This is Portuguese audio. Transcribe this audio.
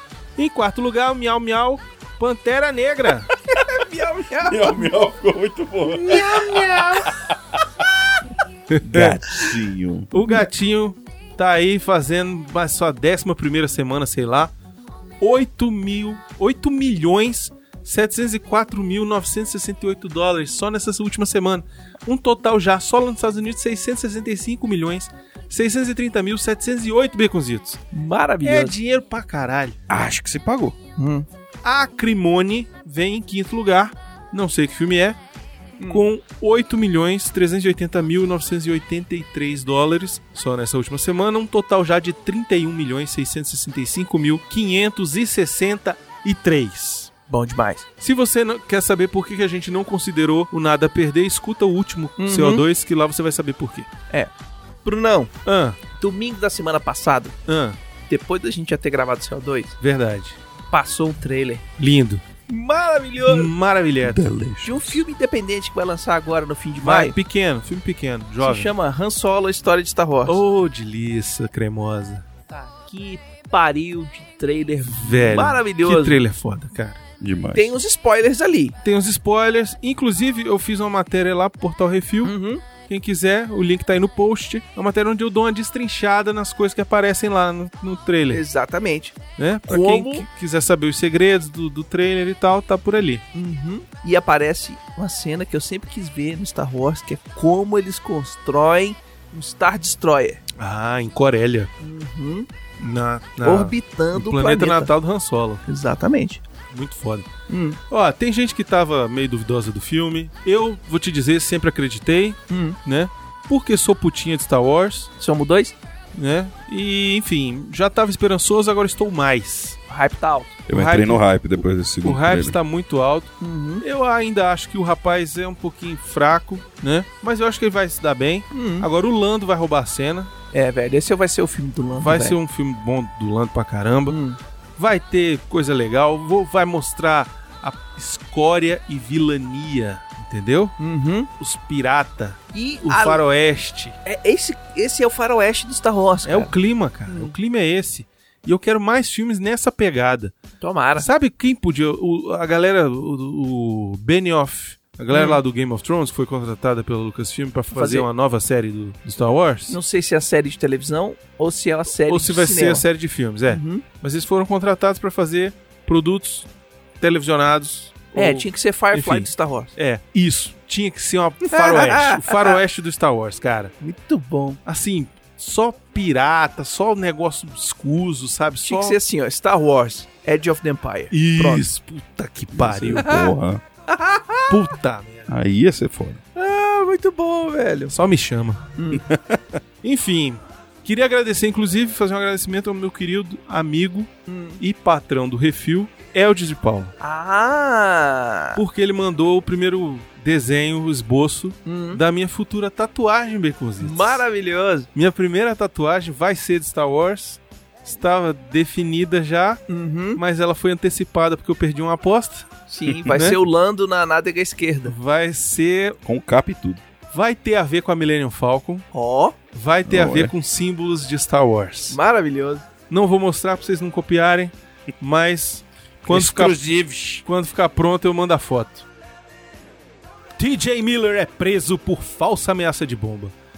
Em quarto lugar, o Miau Miau Pantera Negra. Miau, miau, ficou muito bom. Gatinho. o gatinho tá aí fazendo a sua décima primeira semana, sei lá. 8 mil, 8 milhões 704 mil 968 dólares só nessa última semana. Um total já, só lá nos Estados Unidos, 665 milhões 630 mil 708 baconzitos. É Maravilhoso. dinheiro pra caralho. Acho que você pagou. Hum. Acrimone vem em quinto lugar, não sei que filme é, Hum. com 8 milhões 380 mil 983 dólares só nessa última semana, um total já de 31 milhões 665 mil 563. Bom demais. Se você não- quer saber por que que a gente não considerou o Nada a Perder, escuta o último Uhum. CO2 que lá você vai saber por quê. Brunão, Ah, domingo da semana passada, ah, depois da gente já ter gravado o CO2, verdade. passou um trailer Lindo. maravilhoso Maravilhado. de um filme independente que vai lançar agora no fim de Vai, maio. pequeno, filme pequeno, Se jovem. chama Han Solo, a história de Star Wars. Ô, oh, delícia cremosa. Tá, que pariu de trailer Velho. maravilhoso. Que trailer foda, cara. Demais. Tem uns spoilers ali. Tem os spoilers. Inclusive, eu fiz uma matéria lá pro Portal Refil. Uhum. Quem quiser, o link tá aí no post. É uma matéria onde eu dou uma destrinchada nas coisas que aparecem lá no, no trailer. Exatamente. Né? Pra quem Como? qui- quiser saber os segredos do, do trailer e tal, tá por ali. Uhum. E aparece uma cena que eu sempre quis ver no Star Wars, que é como eles constroem um Star Destroyer. Ah, em Corélia. Na, na- orbitando no o Uhum. Ah, planeta, planeta. natal do Han Solo. Exatamente. Muito foda. Hum. Ó, tem gente que tava meio duvidosa do filme. Eu vou te dizer, sempre acreditei, Hum. né? Porque sou putinha de Star Wars, Somos dois? né? E, enfim, já tava esperançoso, agora estou mais. O hype tá alto. Eu O entrei hype- no hype depois desse O segundo hype tá trailer. está muito alto. Uhum. Eu ainda acho que o rapaz é um pouquinho fraco, né? Mas eu acho que ele vai se dar bem. Uhum. Agora o Lando vai roubar a cena. É, velho, esse vai ser o filme do Lando. Vai velho. ser um filme bom do Lando pra caramba. Uhum. Vai ter coisa legal. Vou- vai mostrar a escória e vilania, entendeu? Uhum. Os pirata, E o a- faroeste. é- esse, esse é o faroeste do Star Wars. É o cara. Uhum. clima, cara. O clima é esse. E eu quero mais filmes nessa pegada. Tomara. Sabe quem podia? o- a galera, o, o Benioff, a galera Hum. lá do Game of Thrones, que foi contratada pelo Lucasfilm pra fazer, Fazer. uma nova série do, do Star Wars. Não sei se é a série de televisão ou se é a série Ou se de vai ser cinema. a série de filmes, é. Uhum. Mas eles foram contratados pra fazer produtos televisionados. É, ou- tinha que ser Firefly Enfim. do Star Wars. É, isso. Tinha que ser uma faroeste. o faroeste do Star Wars, cara. Muito bom. Assim, só pirata, só negócio escuso, sabe? Só... Tinha que ser assim, ó. Star Wars, Edge of the Empire. Isso, puta que pariu. Pariu, porra. puta merda. Aí ia ser foda. Ah, muito bom, velho. Só me chama. Enfim, queria agradecer, inclusive, fazer um agradecimento ao meu querido amigo e patrão do Refil, Eldes de Paula. Ah! Porque ele mandou o primeiro desenho, o esboço, Hum. da minha futura tatuagem, Beconzitos. Maravilhoso. Minha primeira tatuagem vai ser de Star Wars. Estava definida já, Uhum. mas ela foi antecipada porque eu perdi uma aposta. Sim, vai Né? ser o Lando na nádega esquerda. Vai ser. Com capa e tudo. Vai ter a ver com a Millennium Falcon. Ó, Vai ter a Não, ver é. com símbolos de Star Wars. maravilhoso. Não vou mostrar pra vocês não copiarem, mas quando, ficar, Exclusivos. quando ficar pronto eu mando a foto. TJ Miller é preso por falsa ameaça de bomba.